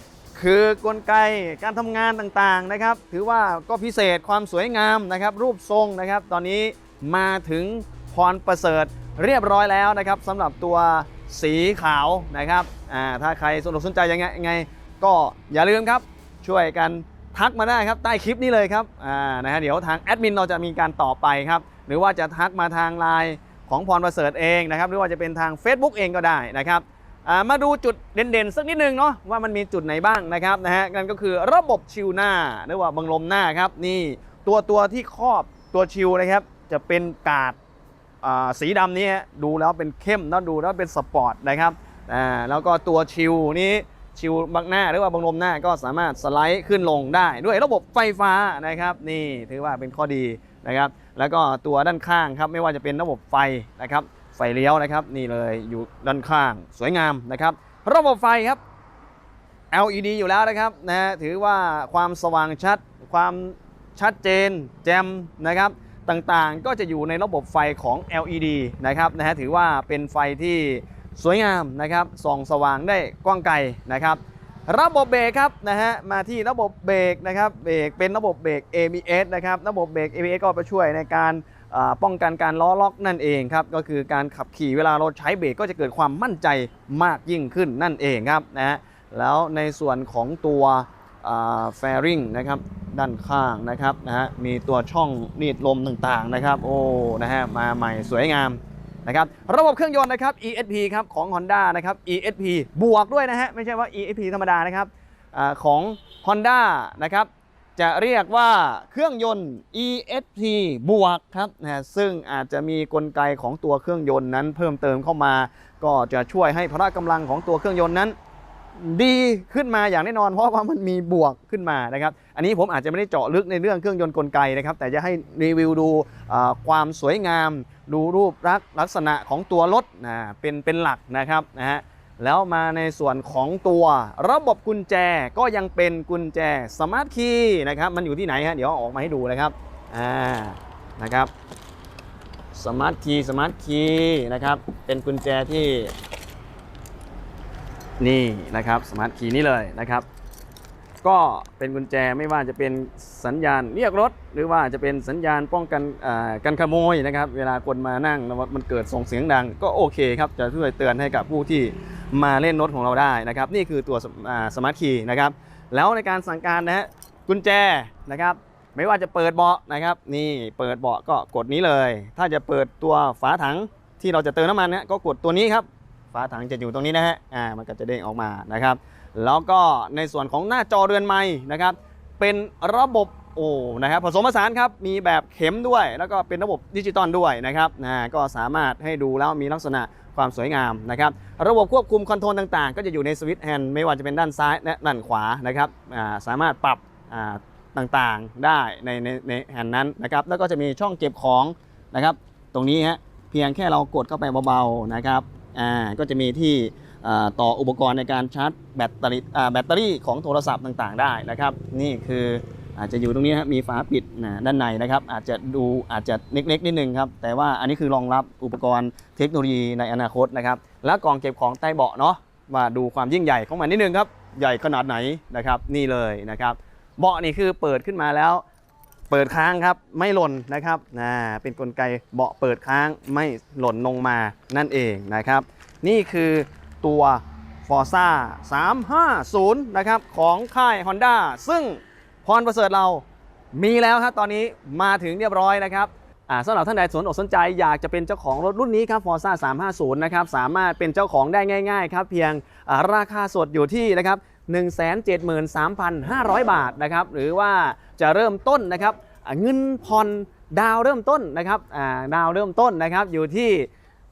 คือกลไกการทำงานต่างๆนะครับ ถือว่าก็พิเศษความสวยงามนะครับ รูปทรงนะครับ ตอนนี้มาถึงพรประเสริฐเรียบร้อยแล้วนะครับสำหรับตัวสีขาวนะครับอ่าถ้าใครสนอกสนใจยังไงยังไง ก็อย่าลืมครับ ช่วยกันทักมาได้ครับใต้คลิปนี้เลยครับอ่านะฮะเดี๋ยวทางแอดมินเราจะมีการตอบไปครับ หรือว่าจะทักมาทางไลน์ของพรประเสริฐเองนะครับ หรือว่าจะเป็นทาง Facebook เองก็ได้นะครับ มาดูจุดเด่นๆ สักนิดนึงเนาะว่ามันมีจุดไหนบ้างนะครับนะฮะนั่นก็คือระบบชิลหน้าหรือว่าบังลมหน้าครับนี่ตัวตัวที่ครอบตัวชิลนะครับ จะเป็นกาดสีดำนี้ดูแล้วเป็นเข้มแล้วดูแล้วเป็นสปอร์ตนะครับอ่าแล้วก็ตัวชิลนี้ชิลบังหน้าหรือว่าบังลมหน้าก็สามารถสไลด์ขึ้นลงได้ ด้วยระบบไฟฟ้านะครับนี่ถือว่าเป็นข้อดีนะครับ แล้วก็ตัวด้านข้างครับไม่ว่าจะเป็นระบบไฟนะครับ ไฟเลี้ยวนะครับ นี่เลยอยู่ด้านข้างสวยงามนะครับ ระบบไฟครับ LED อยู่แล้วนะครับนะฮะถือว่าความสว่างชัด ความชัดเจน แจมนะครับ ต่างๆก็จะอยู่ในระบบไฟของ LED นะครับนะฮะถือว่าเป็นไฟที่สวยงามนะครับส่องสว่างได้กว้างไกลนะครับระบบเบรกครับนะฮะมาที่ระบบเบรกนะครับเบรกเป็นระบบเบรก ABS นะครับระบบเบรก ABS ก็ไปช่วยในการ ป้องกันการล้อล็อกนั่นเองครับก็คือการขับขี่เวลาเราใช้เบรกก็จะเกิดความมั่นใจมากยิ่งขึ้นนั่นเองครับนะฮะแล้วในส่วนของตัวแฟริงนะครับด้านข้างนะครับนะฮะมีตัวช่องนีดลมต่างๆนะครับโอ้นะฮะมาใหม่สวยงามนะครับระบบเครื่องยนต์นะครับ ESP ครับของ Honda นะครับ ESP บวกด้วยนะฮะไม่ใช่ว่า ESP ธรรมดานะครับอของ Honda นะครับ จะเรียกว่าเครื่องยนต์ ESP บวกครับนะฮะซึ่งอาจจะมีกลไกของตัวเครื่องยนต์นั้นเพิ่มเติมเข้ามา ก็จะช่วยให้พละกำลังของตัวเครื่องยนต์นั้น ดีขึ้นมาอย่างแน่นอน เพราะว่ามันมีบวกขึ้นมานะครับ อันนี้ผมอาจจะไม่ได้เจาะลึกในเรื่องเครื่องยนต์กลไกนะครับ แต่จะให้รีวิวดูความสวยงาม ดูรูปลักษณ์ลักษณะของตัวรถนะเป็นเป็นหลักนะครับนะฮะ แล้วมาในส่วนของตัวระบบกุญแจก็ยังเป็นกุญแจสมาร์ทคีย์นะครับ มันอยู่ที่ไหนฮะเดี๋ยวเอาออกมาให้ดูนะครับอ่านะครับสมาร์ทคีย์สมาร์ทคีย์นะครับเป็นกุญแจที่นี่นะครับสมาร์ทคีย์นี่เลยนะครับ ก็เป็นกุญแจไม่ว่าจะเป็นสัญญาณเรียกรถ หรือว่าจะเป็นสัญญาณป้องกันการขโมยนะครับ เวลาคนมานั่งมันเกิดส่งเสียงดัง ก็โอเคครับจะช่วยเตือนให้กับผู้ที่ มาเล่นรถของเราได้นะครับ นี่คือตัวสมาร์ทคีย์นะครับ แล้วในการสั่งการนะฮะกุญแจนะครับ ไม่ว่าจะเปิดเบาะนะครับ นี่เปิดเบาะก็กดนี้เลย ถ้าจะเปิดตัวฝาถังที่เราจะเติมน้ำมันนะก็กดตัวนี้ครับฝาถังจะอยู่ตรงนี้นะฮะอ่ามันก็จะเด้งออกมานะครับ แล้วก็ในส่วนของหน้าจอเรือนไม้นะครับ เป็นระบบโอ้นะครับผสมผสานครับมีแบบเข็มด้วย แล้วก็เป็นระบบดิจิตอลด้วยนะครับนะก็สามารถให้ดูแล้วมีลักษณะ ความสวยงามนะครับระบบควบคุมคอนโทรลต่างๆ ก็จะอยู่ในสวิตช์แฮนด์ไม่ว่าจะเป็นด้านซ้ายและด้านขวานะครับสามารถปรับต่างๆได้ในในในแฮนด์นั้นนะครับแล้วก็จะมีช่องเก็บของนะครับตรงนี้ฮะเพียงแค่เรากดเข้าไปเบาๆนะครับอ่าก็จะมีที่ต่ออุปกรณ์ในการชาร์จแบตเตอรี่แบตเตอรี่ของโทรศัพท์ต่างๆ ได้นะครับ นี่คือ อาจจะอยู่ตรงนี้ครับมีฝาปิดนะด้านในนะครับ อาจจะดูอาจจะเล็กๆนิดนึงครับ แต่ว่าอันนี้คือรองรับอุปกรณ์เทคโนโลยีในอนาคตนะครับ แล้วกล่องเก็บของใต้เบาะเนาะมาดูความยิ่งใหญ่ของมันนิดนึงครับ ใหญ่ขนาดไหนนะครับ นี่เลยนะครับ เบาะนี่คือเปิดขึ้นมาแล้ว เปิดค้างครับไม่หล่นนะครับนะเป็นกลไกเบาะเปิดค้างไม่หล่นลงมานั่นเองนะครับ นี่คือตัว Forza 350 นะครับ ของค่าย Honda ซึ่ง พรประเสริฐเรามีแล้วครับตอนนี้มาถึงเรียบร้อยนะครับสำหรับท่านใดสนอกสนใจอยากจะเป็นเจ้าของรถรุ่นนี้ครับ Forza 350 นะครับ สามารถเป็นเจ้าของได้ง่ายๆครับเพียงราคาสดอยู่ที่นะครับ 173,500 บาทนะครับ หรือว่าจะเริ่มต้นนะครับเงินผ่อนดาวเริ่มต้นนะครับดาวเริ่มต้นนะครับอยู่ที่